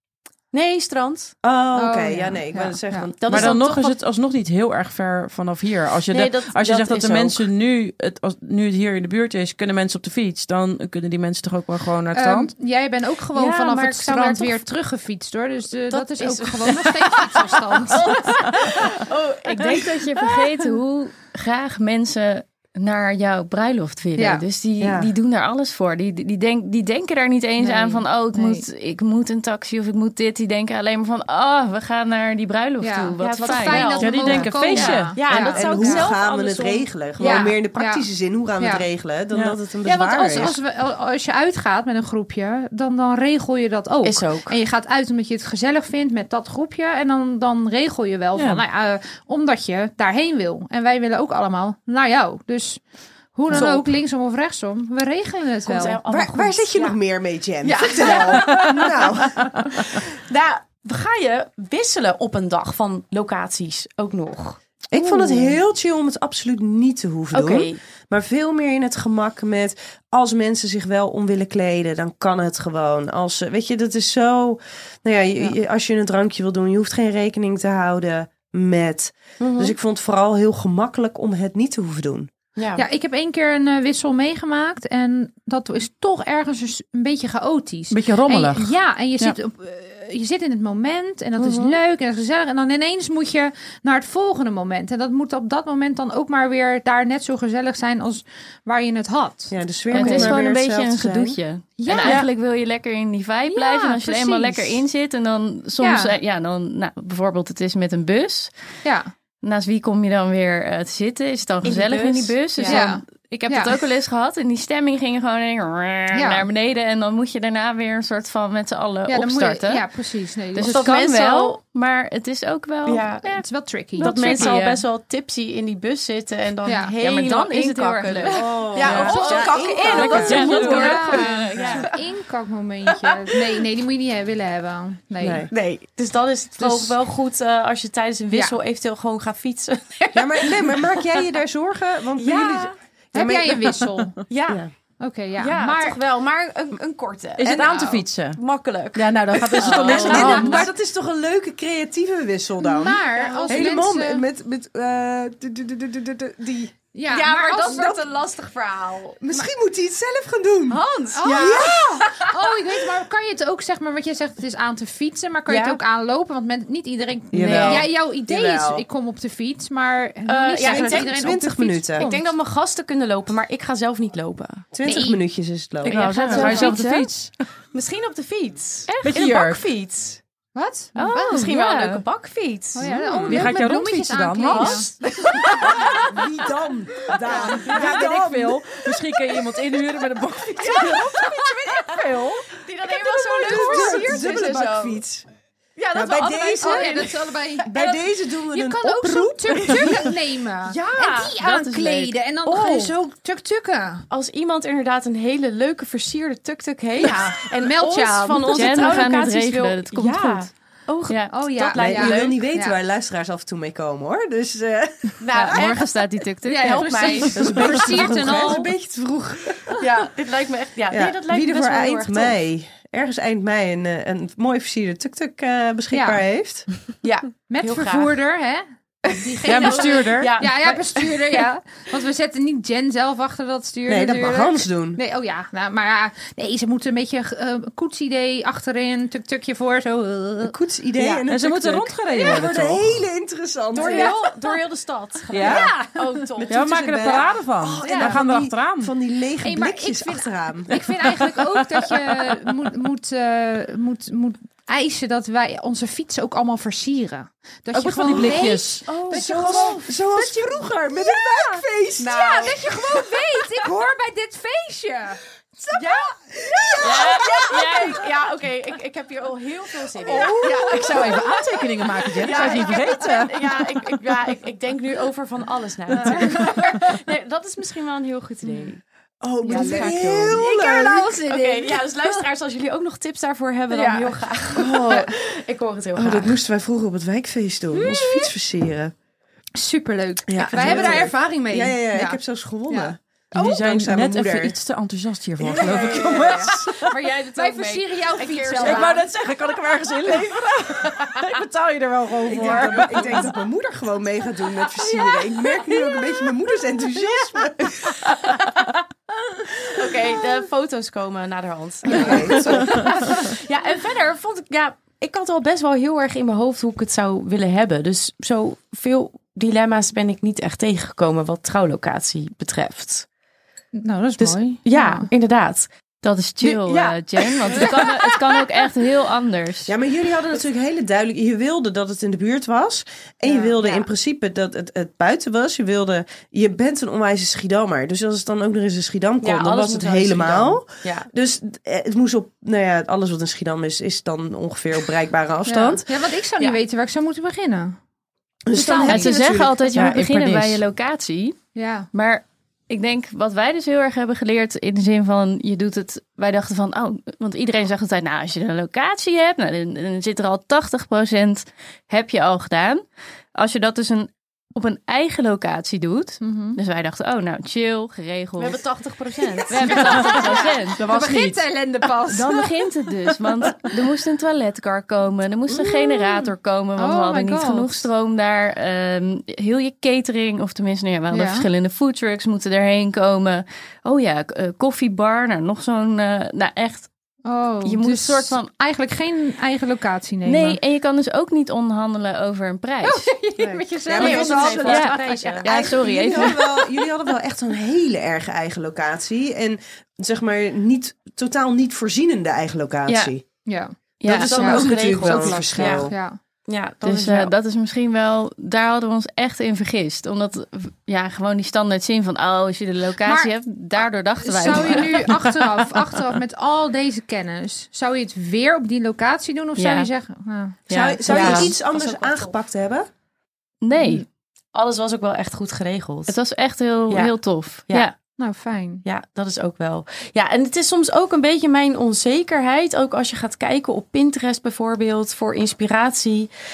Nee, strand. Oh, oké. ja. ja. nee, ik Ja, wou net zeggen. ja. want- Dat maar is dan, nog toch is wat- het alsnog niet heel erg ver vanaf hier. Als je, Nee, de- dat- als je dat zegt dat de is ook. mensen nu het, als, nu het hier in de buurt is, kunnen mensen op de fiets. Dan kunnen die mensen toch ook wel gewoon naar het strand. Ehm, jij bent ook gewoon Ja, vanaf maar het ik zou daar strand toch- weer teruggefietst hoor. Dus de- dat, Dat is, is- ook gewoon nog steeds fietsafstand. Ik denk dat je vergeet hoe graag mensen naar jouw bruiloft willen. Ja. Dus die, Ja. die doen daar alles voor. Die, die, denk, die denken daar niet eens Nee, aan van... oh, ik, nee. moet, ik moet een taxi of ik moet dit. Die denken alleen maar van... oh, we gaan naar die bruiloft Ja. toe. Wat Ja, wat fijn. fijn dat we Ja, die mogen denken komen. feestje. Ja, Ja, en dat en zou ik hoe zelf gaan we het andersom- regelen? Gewoon Ja. meer in de praktische zin. Hoe gaan we Ja. het regelen? Dan Ja. dat het een Ja, bezwaar want als, is. als, we, als je uitgaat met een groepje, dan, dan regel je dat ook. Is ook. En je gaat uit omdat je het gezellig vindt met dat groepje. En dan, dan regel je wel Ja. van, nou ja, eh, omdat je daarheen wil. En wij willen ook allemaal naar jou. Dus hoe dan Zo. ook, linksom of rechtsom, we regelen het Komt wel. allemaal waar, goed. waar zit je Ja. nog meer mee, Jen? Vertel. Nou, Nou, ga je wisselen op een dag van locaties ook nog? ik vond het heel chill om het absoluut niet te hoeven Oké. doen. Maar veel meer in het gemak met als mensen zich wel om willen kleden, dan kan het gewoon. Als, ze- weet je, dat is zo. Nou ja, je- je- als je een drankje wil doen, je hoeft geen rekening te houden met. Dus ik vond het vooral heel gemakkelijk om het niet te hoeven doen. Ja. Ja, ik heb één keer een eh, wissel meegemaakt. En dat is toch ergens dus een beetje chaotisch. Een beetje rommelig. En je- ja, en je, Ja. Zit op, eh, je zit in het moment en dat is leuk en dat is gezellig. En dan ineens moet je naar het volgende moment. En dat moet op dat moment dan ook maar weer daar net zo gezellig zijn als waar je het had. Ja, de sfeer En het kon is maar gewoon weer een beetje een hetzelfde zijn. gedoetje. Ja. En eigenlijk wil je lekker in die vibe blijven. En als je er eenmaal precies. lekker in zit. En dan soms, Ja. eh, ja, dan, nou, bijvoorbeeld het is met een bus. Ja, Naast wie kom je dan weer eh, te zitten? Is het dan die gezellig in bus? die bus? Dus Ja. dan- ik heb Ja. dat ook al eens gehad. En die stemming ging gewoon in- naar beneden. En dan moet je daarna weer een soort van met z'n allen ja dan moet opstarten. je. Ja, precies. Nee, Dus dat- het dat kan mensen wel, al- maar het is ook wel... Ja. het is wel tricky. Dat, Dat mensen tricky, al ja. best wel tipsy in die bus zitten en dan Ja. Ja, maar Ja, helemaal maar dan is het heel erg inkakken. leuk. Ja, Ja. of ze Ja, kakken in, inkakken. omdat ze Ja, moe dat kan worden. ook gebeuren, ja. Zo'n inkakmomentje. Nee, nee, die moet je niet eh, willen hebben. Nee. Nee. Nee, dus dan is het Dus- ook wel goed eh, als je tijdens een wissel eventueel gewoon gaat fietsen. Ja, maar, nee, maar maak jij je daar zorgen? Want bij Ja. jullie... Heb maar- jij een wissel? Oké, Ja, Ja. ja. ja. Maar toch wel, maar een, een korte. Is het En aan te nou. fietsen? Makkelijk. Ja, nou, dan gaat dus toch niks aan de Nee, hand. Oh, maar dat is toch een leuke creatieve wissel dan? Maar als Helemaal mensen... met, met eh, d- d- d- d- d- d- die... Ja, een lastig verhaal. Misschien moet hij het zelf gaan doen. Hans! Oh, oh, ik weet maar kan je het ook, zeg maar, wat jij zegt, het is aan te fietsen, maar kan je Ja. het ook aanlopen? Want men, niet iedereen... Jawel. Ja, jouw idee Jawel. is, ik kom op de fiets, maar niet ja, zeggen ik dat denk iedereen op de 20 fiets minuten. komt. Ik denk dat mijn gasten kunnen lopen, maar ik ga zelf niet lopen. 20 Nee. minuutjes is het Ik lopen. wou zeggen, zelf ga je zelf op de fietsen? fiets? Misschien op de fiets. Met In een je jurk. bakfiets. Wat? Oh, Wat? Misschien wel ja. een leuke bakfiets. Oh, ja, oh, Wie leuk gaat met jou bloemetjes rondfietsen dan? aankleden. Hans? Wie dan? Daan. Ja, weet ik veel. Misschien kun je iemand inhuren met een bakfiets. Die dan helemaal zo leuk versierd is dubbele en zo. bakfiets. Ja, Nou, dat bij we allebei deze- zo Oh ja, in- dat is allebei... Bij deze doen we Je een kan ook zo'n oproep. tuk-tuk nemen. Ja, en die dat is aankleden. En dan Oh. ga je zo tuk-tukken. Als iemand inderdaad een hele leuke versierde tuk-tuk heeft. En Meld je ons aan. van onze Jen, we gaan het trouwlocaties wil... regelen. Het komt Ja. goed. Oh, Ja. Oh ja, dat Nee, lijkt ja. me je wil leuk. niet weten Ja. waar luisteraars af en toe mee komen hoor. Dus eh, Nou, morgen staat die tuk-tuk. Ja, help mij. precies. Dat is een beetje te Versierd vroeg, hè? en dat is al. een beetje te vroeg. Ja, dit lijkt me echt. Ja, Ja, Nee, dat lijkt Wie er me best voor wel heel eind erg tof. mei, ergens eind mei, een, eh, een mooie versierde tuk-tuk eh, beschikbaar Ja. heeft. Ja, Met Heel graag. vervoerder, hè? Diegene- Ja, bestuurder. ja. Ja, ja, bestuurder, ja. Want we zetten niet Jen zelf achter dat stuur Nee, dat mag natuurlijk. Hans doen. Nee, oh ja, nou, maar ja, nee, ze moeten een beetje eh, een koetsidee achterin, tuk-tukje voor, zo. eh. Een koetsidee Ja, en een En ze moeten tuk-tuk. rondgereden Dat worden, wordt een toch? hele interessante. Door, heel, door heel de stad. Ja. Oh, tof. Met Ja, we toeters maken en er bellen. parade van. en en dan dan gaan we van die- achteraan. Van die lege Hey, maar ik blikjes vind- Oh, achteraan. Ik vind eigenlijk ook dat je moet, moet, eh, moet, moet eisen dat wij onze fietsen ook allemaal versieren. Dat Ook je met van die gewoon blikjes. Oh, Dat zoals, zoals vroeger, met een wijkfeest. Weet, Nou, ja, dat je gewoon weet, ik hoor bij dit feestje. Ja, ja, ja, ja, oké. Ik, ik heb hier al heel veel zin in. Oh. Ja, ik zou even... Even aantekeningen maken, Jen. Ja, Dat zou je niet ik heb- vergeten. Ja, ik, ik, ja ik, ik denk nu over van alles na. natuurlijk. Nee, dat is misschien wel een heel goed idee. Oh, maar dat Ja, dat is ga ik heel leuk. Oké, ja, dus luisteraars, als jullie ook nog tips daarvoor hebben, dan Ja. heel graag. Oh, Ik hoor het heel oh, graag. dat moesten wij vroeger op het wijkfeest doen. Onze fiets versieren. Superleuk. Ja, wij hebben daar leuk. ervaring mee. Ja, ja, ja, ik heb zelfs gewonnen. Jullie dankzij zijn mijn net moeder. even iets te enthousiast hiervoor, geloof ik. Maar jij doet Wij ook mee. versieren jouw keer fiets zelf. wel. Ik wou net zeggen, kan ik hem ergens inleveren? ik betaal je er wel gewoon Ik voor. denk, dat, ik denk dat mijn moeder gewoon mee gaat doen met versieren. Ik merk nu ook een beetje mijn moeders enthousiasme. Oké, de foto's komen naderhand. Oké, top. Ja, en verder vond ik, ja, ik had al best wel heel erg in mijn hoofd hoe ik het zou willen hebben. Dus zo veel dilemma's ben ik niet echt tegengekomen wat trouwlocatie betreft. Nou, dat is Dus- mooi. Ja, inderdaad. Dat is chill, Nu- ja. eh, Jen. Want het kan, het kan ook echt heel anders. Ja, maar jullie hadden natuurlijk hele duidelijk. Je wilde dat het in de buurt was. En je Ja, wilde ja. in principe dat het, het buiten was. Je wilde. Je bent een onwijze Schiedammer. Dus als het dan ook nog eens in Schiedam komt, ja, dan alles was het moet wel in helemaal. Schiedam. Ja. Dus eh, het moest op. Nou ja, alles wat in Schiedam is, is dan ongeveer op bereikbare afstand. Ja, want ik zou niet Ja. weten waar ik zou moeten beginnen. Dus dan Ja, heb En je ze natuurlijk- zeggen altijd, je Ja, moet in beginnen bij Pernis. je locatie. Ja. Maar ik denk wat wij dus heel erg hebben geleerd in de zin van je doet het. Wij dachten van, oh, want iedereen zegt altijd, nou, als je een locatie hebt, nou, dan, dan zit er al 80% heb je al gedaan. Als je dat dus een, op een eigen locatie doet. Dus wij dachten, oh, nou, chill, geregeld. We hebben 80 procent. We hebben 80%. Dat Dan was begint de niet. ellende pas. Dan begint het dus, want er moest een toiletkar komen, er moest een generator komen, want Oh we hadden my niet God. genoeg stroom daar. Ehm, heel je catering, of tenminste, nou ja, we hadden Ja. verschillende foodtrucks moeten erheen komen. Oh ja, k- eh, koffiebar, nou nog zo'n, eh, nou echt. Oh, Je moet dus een soort van- Eigenlijk geen eigen locatie nemen. Nee, en je kan dus ook niet onderhandelen over een prijs. met Ja, jezelf. maar Nee, dat want was het wel- zijn ja. vaste prijzen. Ja, sorry, Jullie even. hadden, wel, jullie hadden wel echt een hele erge eigen locatie. En zeg maar niet, totaal niet voorzienende eigen locatie. Ja, Ja, dat is dat dan is ook natuurlijk geregeld. wel Dat een is lastig, ja. verschil. ja. Ja, dat dus is eh, wel. dat is misschien wel, daar hadden we ons echt in vergist. Omdat, ja, gewoon die standaard zin van, oh, als je de locatie Maar- hebt, daardoor dachten wij. Zou je nu achteraf, achteraf met al deze kennis, zou je het weer op die locatie doen? Of zou Ja. je zeggen, nou, Ja, Zou, zou ja. je iets Dat is ook anders wel tof. aangepakt hebben? Nee, Alles was ook wel echt goed geregeld. het was echt heel, Ja. heel tof. Ja. ja. nou fijn. Ja, dat is ook wel. Ja, en het is soms ook een beetje mijn onzekerheid. Ook als je gaat kijken op Pinterest bijvoorbeeld voor inspiratie.